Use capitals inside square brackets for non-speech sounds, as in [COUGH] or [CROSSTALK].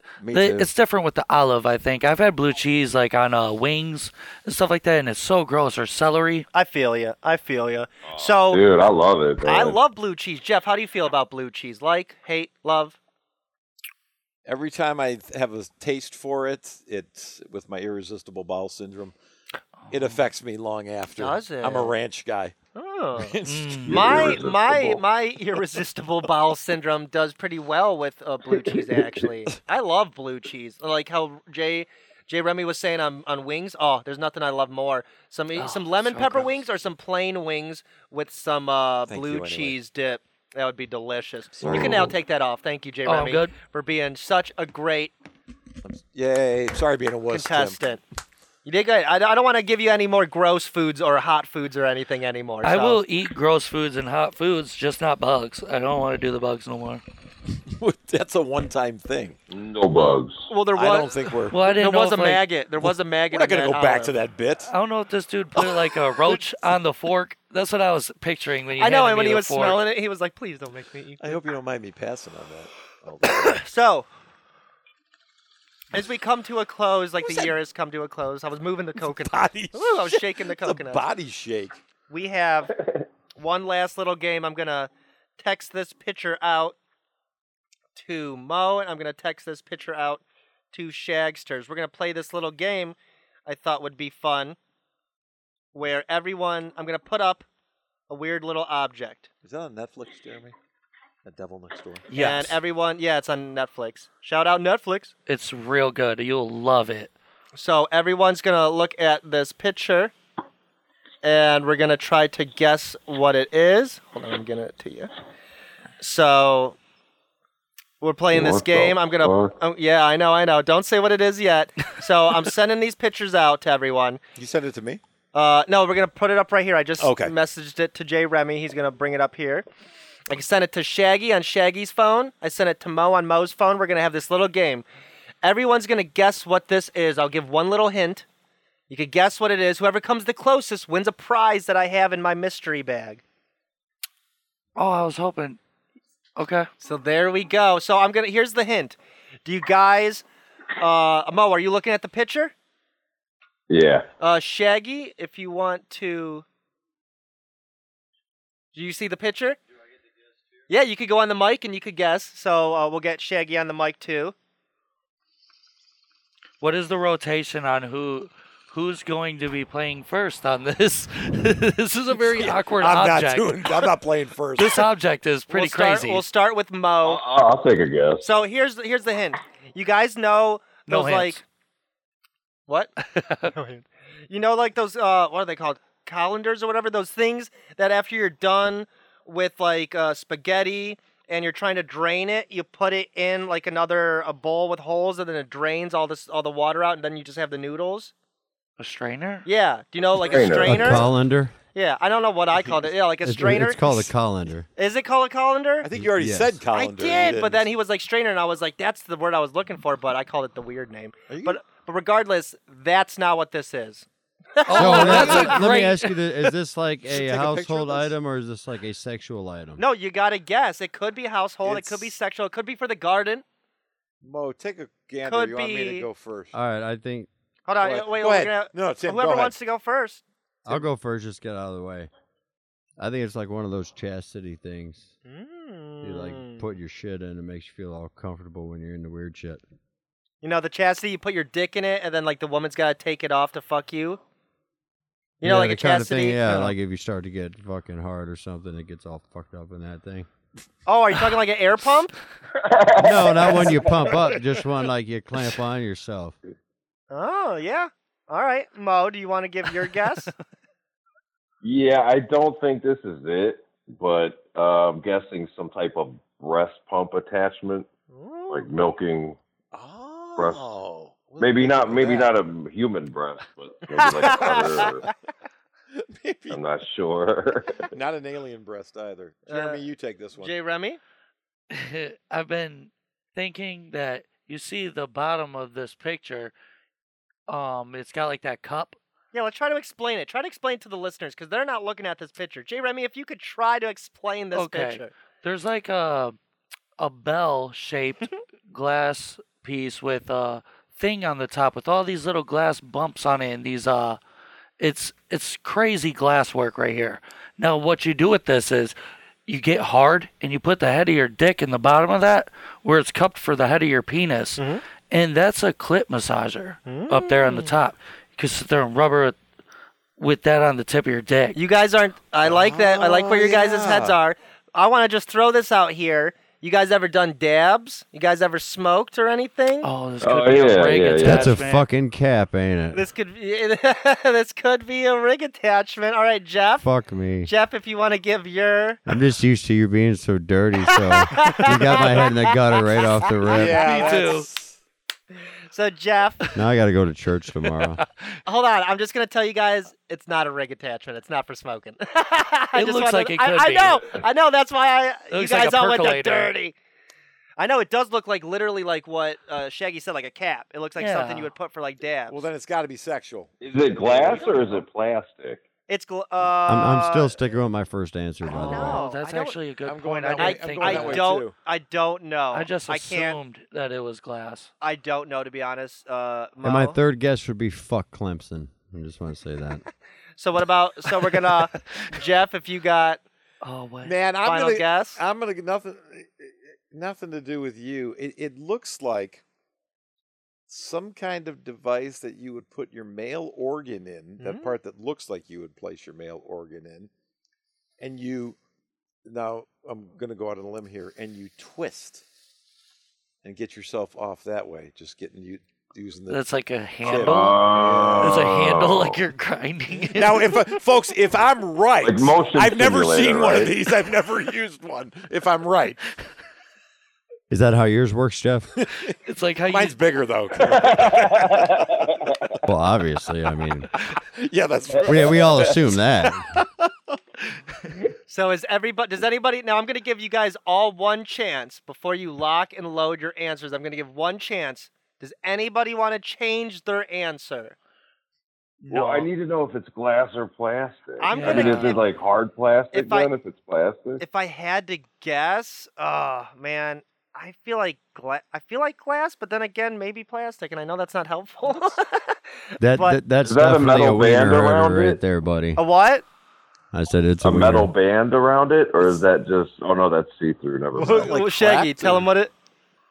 Me the, too. it's different with the olive. I think I've had blue cheese like on uh, wings and stuff like that, and it's so gross. Or celery. I feel you. I feel you. So Dude, I love it. oh. Man. I love blue cheese. Jeff, how do you feel about blue cheese? Like, hate, love? Every time I th- have a taste for it, it's with my irresistible bowel syndrome. It affects me long after. Does I'm a it? ranch guy. [LAUGHS] Oh. It's- Mm. My my irresistible. my irresistible bowel syndrome does pretty well with uh, blue cheese. Actually, I love blue cheese. Like how Jay Jay Remy was saying on, on wings. Oh, there's nothing I love more. Some e, Oh, some lemon so pepper gross. wings or some plain wings with some uh, Thank blue you anyway. cheese dip. That would be delicious. You can now take that off. Thank you, Jay Oh, I'm Remy, good. for being such a great Yay. Sorry being a wuss. Tim. contestant. You did good. I, I don't want to give you any more gross foods or hot foods or anything anymore. I so- will eat gross foods and hot foods, just not bugs. I don't want to do the bugs no more. [LAUGHS] That's a one time thing. no bugs. Well, there was. I don't think we're, Well, I There didn't know was a if, like, maggot. There was a maggot. we're not in going to go back to olive. that bit. I don't know if this dude put like [LAUGHS] a roach on the fork. That's what I was picturing when you. I know, handed and when me he the was fork. smelling it, he was like, "Please don't make me eat." I hope you don't mind me passing on [LAUGHS] that. Oh, Lord. So, as we come to a close, like the year has come to a close, I was moving the coconut. body. Ooh, I was shaking the It's a coconut. body shake. We have one last little game. I'm gonna text this picture out to Mo, and I'm gonna text this picture out to Shagsters. We're gonna play this little game I thought would be fun, where everyone I'm gonna put up a weird little object, Is that on Netflix, Jeremy? The Devil Next Door. Yes, and everyone, yeah, it's on Netflix. Shout out Netflix. it's real good. You'll love it. So everyone's gonna look at this picture, and we're gonna try to guess what it is. Hold on, I'm gonna it to you. So we're playing this What the game. I'm gonna. fuck? Oh, yeah, I know, I know. Don't say what it is yet. So I'm sending these pictures out to everyone. You sent it to me? Uh, no, we're gonna put it up right here. I just Okay. messaged it to Jay Remy. He's gonna bring it up here. I can send it to Shaggy on Shaggy's phone. I sent it to Mo on Mo's phone. We're gonna have this little game. Everyone's gonna guess what this is. I'll give one little hint. You could guess what it is. Whoever comes the closest wins a prize that I have in my mystery bag. Oh, I was hoping. Okay. So there we go. So I'm gonna. Here's the hint. Do you guys, uh, Mo, are you looking at the picture? Yeah. Uh, Shaggy, if you want to. Do you see the picture? Yeah, you could go on the mic and you could guess. So uh, we'll get Shaggy on the mic too. What is the rotation on who who's going to be playing first on this? [LAUGHS] this is a very awkward I'm not object. doing. I'm not playing first. [LAUGHS] this object is pretty we'll start, crazy. We'll start with I- Mo. I- I'll take a guess. So here's the- here's the hint. You guys know No those hints. like what? [LAUGHS] you know like those uh what are they called? Colanders or whatever those things that after you're done with like uh, spaghetti and you're trying to drain it, you put it in like another a bowl with holes and then it drains all this all the water out and then you just have the noodles. a strainer? Yeah, do you know like a Strainer. A A strainer? colander. yeah, I don't know what [LAUGHS] I called it. Yeah, like a It's- strainer. It's called a colander. Is it called a colander? I think you already Yes. said I colander. You did, but didn't. then he was like strainer, and I was like, "That's the word I was looking for," but I called it the weird name. Are you- But but regardless, that's not what this is. So [LAUGHS] Oh, let- that's let, a let me great. ask you: this, Is this like should a take a picture of household this. item or is this like a sexual item? No, you gotta guess. It could be household. It could be It's- sexual. It could be for the garden. Mo, take a gander. Could you want me be- to go first? All right, I think Hold Go on, ahead. wait. Go we're ahead. gonna- No, Tim, go whoever ahead. wants to go first. I'll go first. Just get out of the way. I think it's like one of those chastity things. You like Mm. put your shit in. It makes you feel all comfortable when you're in the weird shit. You know the chastity. You put your dick in it, and then like the woman's gotta take it off to fuck you. You know, Yeah, like the a kind of chastity. thing. Yeah, uh, like if you start to get fucking hard or something, it gets all fucked up in that thing. oh, are you talking like an [LAUGHS] air pump? [LAUGHS] [LAUGHS] No, not when you pump up. Just when like you clamp on yourself. Oh yeah. All right, Mo, do you want to give your [LAUGHS] guess? Yeah, I don't think this is it, but uh, I'm guessing some type of breast pump attachment, like Ooh. milking. Oh. Well, Maybe look not, at maybe that. not a human breast, but maybe like another. [LAUGHS] Maybe I'm not sure. not an alien breast either. Uh, Jeremy, you take this one. Jay Remy? [LAUGHS] I've been thinking that you see the bottom of this picture. Um, it's got like that cup. Yeah, let's try to explain it. Try to explain it to the listeners because they're not looking at this picture. Jay Remy, if you could try to explain this Okay. picture. There's like a a bell shaped glass piece with a thing on the top with all these little glass bumps on it and these uh it's it's crazy glass work right here. Now what you do with this is you get hard and you put the head of your dick in the bottom of that where it's cupped for the head of your penis. And that's a clit massager up there on the top. You can sit there and rubber it with that on the tip of your dick. You guys aren't. I like that. I like where Oh, your guys' heads yeah. are. I want to just throw this out here. You guys ever done dabs? You guys ever smoked or anything? Oh, this could Oh, be yeah, a rig yeah, yeah. That's a attachment. fucking cap, ain't [LAUGHS] it? This could be. [LAUGHS] this could be a rig attachment. All right, Jeff. [LAUGHS] Fuck me. Jeff, if you want to give your. I'm just used to you being so [LAUGHS] dirty, so Oh, [LAUGHS] you got my head in the gutter right off the rip. yeah, Me too. that's- So Jeff, Now I got to go to church tomorrow. hold on. I'm just gonna tell you guys, it's not a rig attachment. It's not for smoking. [LAUGHS] I It just wanted- looks like it I, could I be. know. I know. That's why I. you looks guys like a all went to percolator. dirty. I know it does look like literally like what uh, Shaggy said, like a cap. It looks like something Yeah. you would put for like dabs. Well, then it's got to be sexual. [LAUGHS] Is it glass or is it plastic? It's gl- uh, I'm, I'm still sticking with my first answer, by the way. know. Oh, that's I don't- actually a good I'm going point. that I way- didn't I'm think going that of I way, that. don't. too. I don't know. I just I can't. assumed that it was glass. I don't know to be honest. Uh, And my Mo. third guess would be fuck Clemson. I just want to say that. so what about? So we're [LAUGHS] [LAUGHS] gonna Jeff. If you got Oh wait. Man, I'm final gonna, guess, I'm gonna nothing, eh, nothing to do with you. It, it looks like some kind of device that you would put your male organ in. That Mm. part that looks like you would place your male organ in, and you. Now I'm gonna go out on a limb here, and you twist, and get yourself off that way. Just getting you using the That's like a Oh. handle. Oh. There's a handle like you're grinding. [LAUGHS] it. Now, if uh, folks, if I'm right, Like motion I've never simulator, seen one of right? these. I've never [LAUGHS] used one. If I'm right, Is that how yours works, [LAUGHS] Jeff? [LAUGHS] it's like how you mine's bigger though. Well, obviously. I mean, yeah, that's right. we, we all assume that. so is everybody? Does anybody? Now I'm gonna give you guys all one chance before you lock and load your answers. I'm gonna give one chance. Does anybody want to change their answer? [LAUGHS] Well, I need to know if it's glass or plastic. I'm I mean, gonna- is it like hard plastic if I- then? if it's plastic, If I had to guess, oh man, I feel like gla- I feel like glass, but then again, maybe plastic, and I know that's not helpful. [LAUGHS] That, But- that that's Is that a definitely metal wiener band herder around right it? there, buddy. a what? I said it's a, a metal wiener. band around it, or is that just? Oh no, that's see through. Never Well, mind. like well, Shaggy, cracked tell or- him what it.